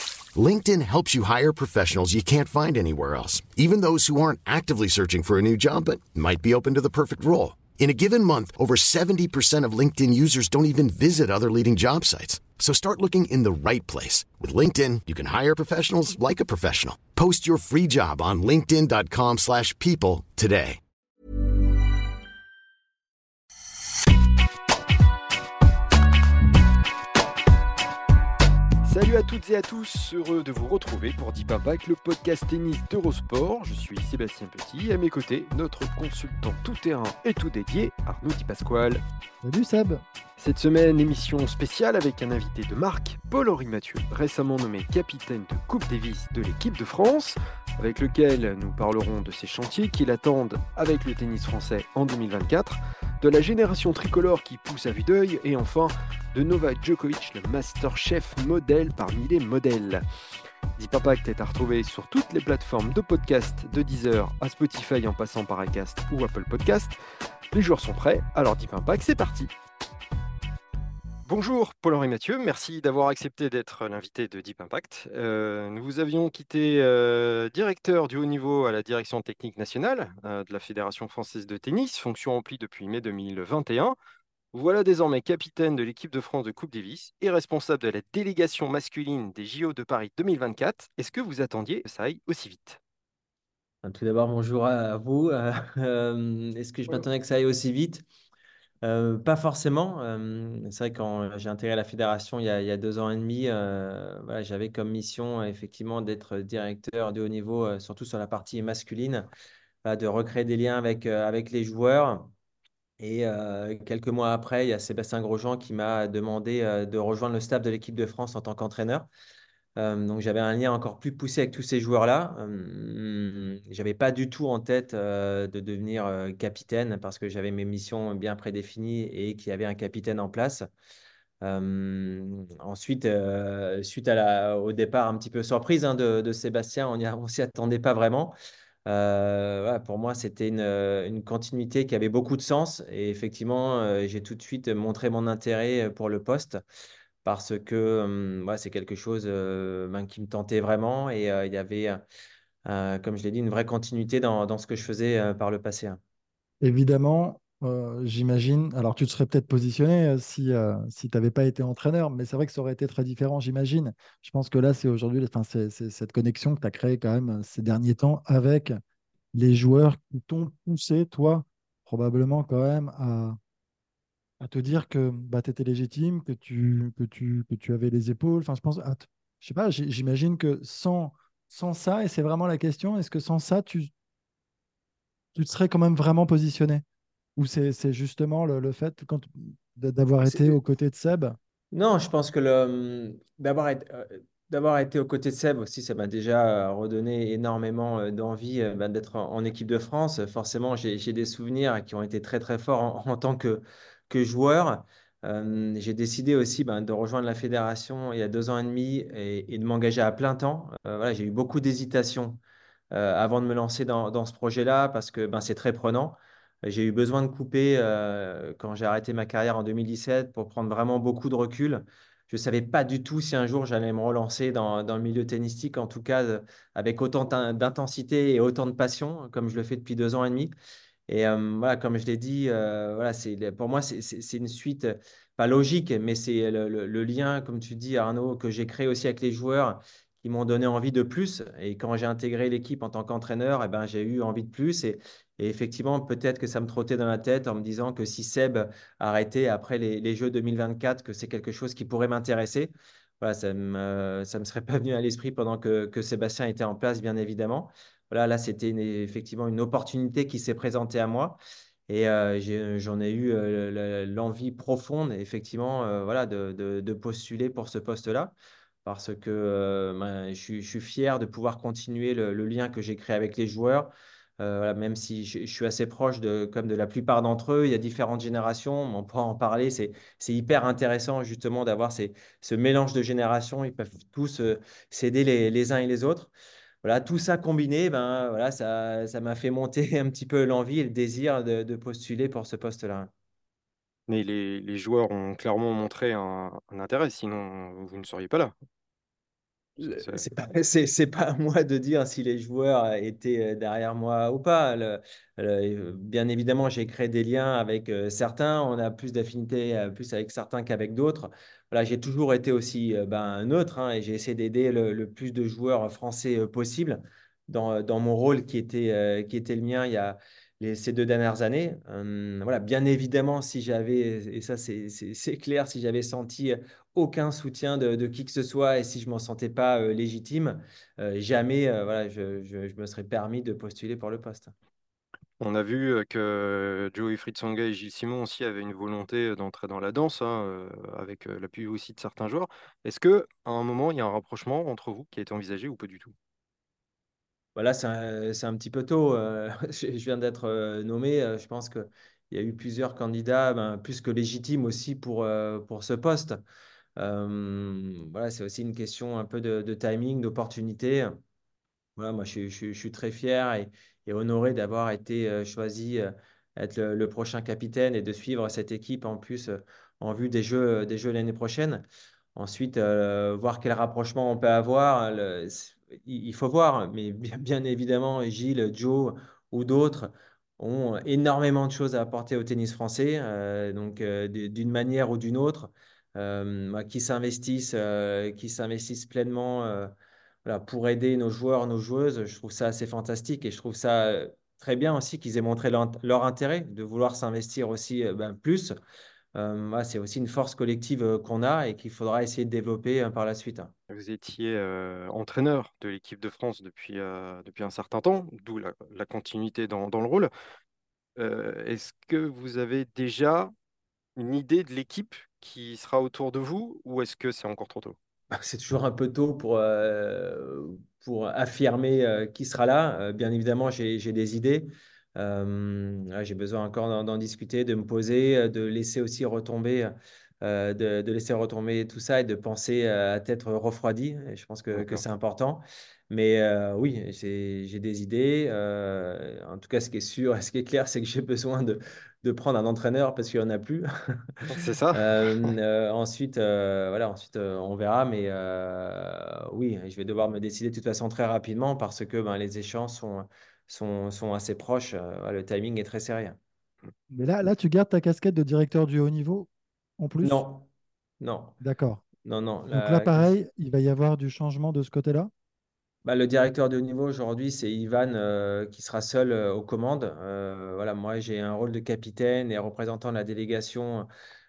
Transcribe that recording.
LinkedIn helps you hire professionals you can't find anywhere else, even those who aren't actively searching for a new job but might be open to the perfect role. In a given month, over 70% of LinkedIn users don't even visit other leading job sites. So start looking in the right place. With LinkedIn, you can hire professionals like a professional. Post your free job on linkedin.com slash people today. Salut à toutes et à tous, heureux de vous retrouver pour Deep Impact, le podcast tennis d'Eurosport. Je suis Sébastien Petit, à mes côtés, notre consultant tout-terrain et tout dédié, Arnaud Di Pasquale. Salut Seb Cette semaine, émission spéciale avec un invité de marque, Paul-Henri Mathieu, récemment nommé capitaine de Coupe Davis de l'équipe de France, avec lequel nous parlerons de ces chantiers qui l'attendent avec le tennis français en 2024, de la génération tricolore qui pousse à vue d'œil, et enfin de Novak Djokovic, le Master Chef modèle parmi les modèles. Deep Impact est à retrouver sur toutes les plateformes de podcast de Deezer à Spotify en passant par iCast ou Apple Podcast. Les joueurs sont prêts, alors Deep Impact, c'est parti Bonjour Paul-Henri Mathieu, merci d'avoir accepté d'être l'invité de Deep Impact. Euh, nous vous avions quitté euh, directeur du haut niveau à la direction technique nationale euh, de la Fédération française de tennis, fonction remplie depuis mai 2021. Voilà désormais capitaine de l'équipe de France de Coupe Davis et responsable de la délégation masculine des JO de Paris 2024. Est-ce que vous attendiez que ça aille aussi vite? Tout d'abord, bonjour à vous. Est-ce que je m'attendais que ça aille aussi vite? Euh, pas forcément. Euh, c'est vrai que quand j'ai intégré la fédération il y a, deux ans et demi, euh, j'avais comme mission effectivement d'être directeur de haut niveau, surtout sur la partie masculine, de recréer des liens avec, avec les joueurs. Et quelques mois après, il y a Sébastien Grosjean qui m'a demandé de rejoindre le staff de l'équipe de France en tant qu'entraîneur. Donc j'avais un lien encore plus poussé avec tous ces joueurs-là. Euh, j'avais pas du tout en tête de devenir capitaine parce que j'avais mes missions bien prédéfinies et qu'il y avait un capitaine en place. ensuite, suite au départ un petit peu surprise hein, de, Sébastien, on ne s'y attendait pas vraiment. pour moi, c'était une, continuité qui avait beaucoup de sens et effectivement, j'ai tout de suite montré mon intérêt pour le poste parce que c'est quelque chose ben, qui me tentait vraiment et il y avait, comme je l'ai dit, une vraie continuité dans, ce que je faisais par le passé. Hein. Évidemment, j'imagine, alors tu te serais peut-être positionné si, si tu n'avais pas été entraîneur, mais c'est vrai que ça aurait été très différent, j'imagine. Je pense que là, c'est aujourd'hui c'est, cette connexion que tu as créée quand même ces derniers temps avec les joueurs qui t'ont poussé, toi, probablement quand même à, à te dire que bah, tu étais légitime, que tu, que, tu, que tu avais les épaules. Enfin, je pense, je sais pas, j'imagine que sans, sans ça, et c'est vraiment la question, est-ce que sans ça, tu, tu te serais quand même vraiment positionné? Ou c'est justement le, le fait d'avoir été aux côtés de Seb? Non, je pense que d'avoir été, euh, d'avoir été aux côtés de Seb aussi, ça m'a déjà redonné énormément euh, d'envie euh, bah, d'être en, équipe de France. Forcément, j'ai des souvenirs qui ont été très très forts en tant que que joueur. Euh, j'ai décidé aussi ben, de rejoindre la fédération il y a deux ans et demi et, de m'engager à plein temps. Euh, voilà, j'ai eu beaucoup d'hésitation euh, avant de me lancer dans, ce projet-là parce que ben, c'est très prenant. J'ai eu besoin de couper quand j'ai arrêté ma carrière en 2017 pour prendre vraiment beaucoup de recul. Je ne savais pas du tout si un jour j'allais me relancer dans, dans, le milieu tennistique, en tout cas avec autant d'intensité et autant de passion, comme je le fais depuis deux ans et demi. Et voilà, comme je l'ai dit, voilà, pour moi, c'est une suite, pas logique, mais c'est le, lien, comme tu dis, Arnaud, que j'ai créé aussi avec les joueurs qui m'ont donné envie de plus. Et quand j'ai intégré l'équipe en tant qu'entraîneur, eh ben, j'ai eu envie de plus. Et, effectivement, peut-être que ça me trottait dans la tête en me disant que si Seb arrêtait après les, Jeux 2024, que c'est quelque chose qui pourrait m'intéresser. Voilà, ça ne me, ça me serait pas venu à l'esprit pendant que Sébastien était en place, bien évidemment. Voilà, là, c'était effectivement une opportunité qui s'est présentée à moi. Et euh, j'en ai, eu euh, l'envie profonde, effectivement, euh, voilà, de, postuler pour ce poste-là, parce que ben, je, suis fier de pouvoir continuer le, lien que j'ai créé avec les joueurs. même si je, suis assez proche de, comme de la plupart d'entre eux, il y a différentes générations, on pourra en parler. C'est hyper intéressant justement d'avoir ce mélange de générations. Ils peuvent tous s'aider les uns et les autres. Voilà, tout ça combiné, ben, voilà, ça, ça m'a fait monter un petit peu l'envie et le désir de, de postuler pour ce poste-là. Mais les, les joueurs ont clairement montré un, un intérêt, sinon vous ne seriez pas là. C'est- pas, pas à moi de dire si les joueurs étaient euh, derrière moi ou pas. Le- le- bien évidemment, j'ai créé des liens avec euh, certains. On a plus d'affinité euh, plus avec certains qu'avec d'autres. Voilà, j'ai toujours été aussi euh, ben, neutre hein, et j'ai essayé d'aider le, plus de joueurs français euh, possible dans, dans mon rôle qui était, euh, qui était le mien il y a ces deux dernières années. Hum, voilà, bien évidemment, si j'avais, et ça c'est clair, si j'avais senti aucun soutien de, de qui que ce soit et si je m'en sentais pas euh, légitime, euh, jamais euh, voilà, je- je me serais permis de postuler pour le poste. On a vu que Joey Fritzonga et Gilles Simon aussi avaient une volonté d'entrer dans la danse, hein, avec l'appui aussi de certains joueurs. Est-ce que à un moment, il y a un rapprochement entre vous qui a été envisagé ou pas du tout? Voilà, c'est un, c'est un petit peu tôt. je viens d'être nommé. Je pense qu'il y a eu plusieurs candidats, ben, plus que légitimes aussi pour, pour ce poste. Voilà, c'est aussi une question un peu de, timing, d'opportunité. Moi, je, suis très fier et honoré d'avoir été euh, choisi euh, être le, prochain capitaine et de suivre cette équipe en plus euh, en vue des Jeux, des Jeux l'année prochaine. Ensuite, voir quel rapprochement on peut avoir, c'est- il faut voir, mais bien, évidemment, Gilles, Joe ou d'autres ont énormément de choses à apporter au tennis français, donc d'une manière ou d'une autre, qui s'investissent, qui s'investissent pleinement. Pour aider nos joueurs, nos joueuses, je trouve ça assez fantastique et je trouve ça euh, très bien aussi qu'ils aient montré leur, intérêt de vouloir s'investir aussi euh, ben, plus. Euh, c'est aussi une force collective euh, qu'on a et qu'il faudra essayer de développer par la suite. hein. Vous étiez entraîneur de l'équipe de France depuis, un certain temps, d'où la, continuité dans, dans le rôle. Est-ce que vous avez déjà une idée de l'équipe qui sera autour de vous ou est-ce que c'est encore trop tôt? C'est toujours un peu tôt pour, euh, pour affirmer euh, qui sera là. Euh, bien évidemment, j'ai, des idées. J'ai besoin encore d'en, discuter, de me poser, de laisser aussi retomber, de, de laisser retomber tout ça et de penser à tête refroidie. Et je pense que, que c'est important. Mais oui, j'ai, j'ai des idées. En tout cas, ce qui est sûr et ce qui est clair, c'est que j'ai besoin de, de prendre un entraîneur parce qu'il n'y en a plus. C'est ça? Euh, euh, ensuite, euh, voilà, ensuite euh, on verra, mais euh, oui, je vais devoir me décider de toute façon très rapidement parce que ben, les échéances sont, sont, sont assez proches. euh, le timing est très sérieux. Mais là, là, tu gardes ta casquette de directeur du haut niveau en plus? Non, non, D'accord. non, non. Donc là, la- pareil, il va y avoir du changement de ce côté-là? Bah, le directeur de niveau aujourd'hui, c'est Ivan euh, qui sera seul euh, aux commandes. Euh, voilà, moi, j'ai un rôle de capitaine et représentant de la délégation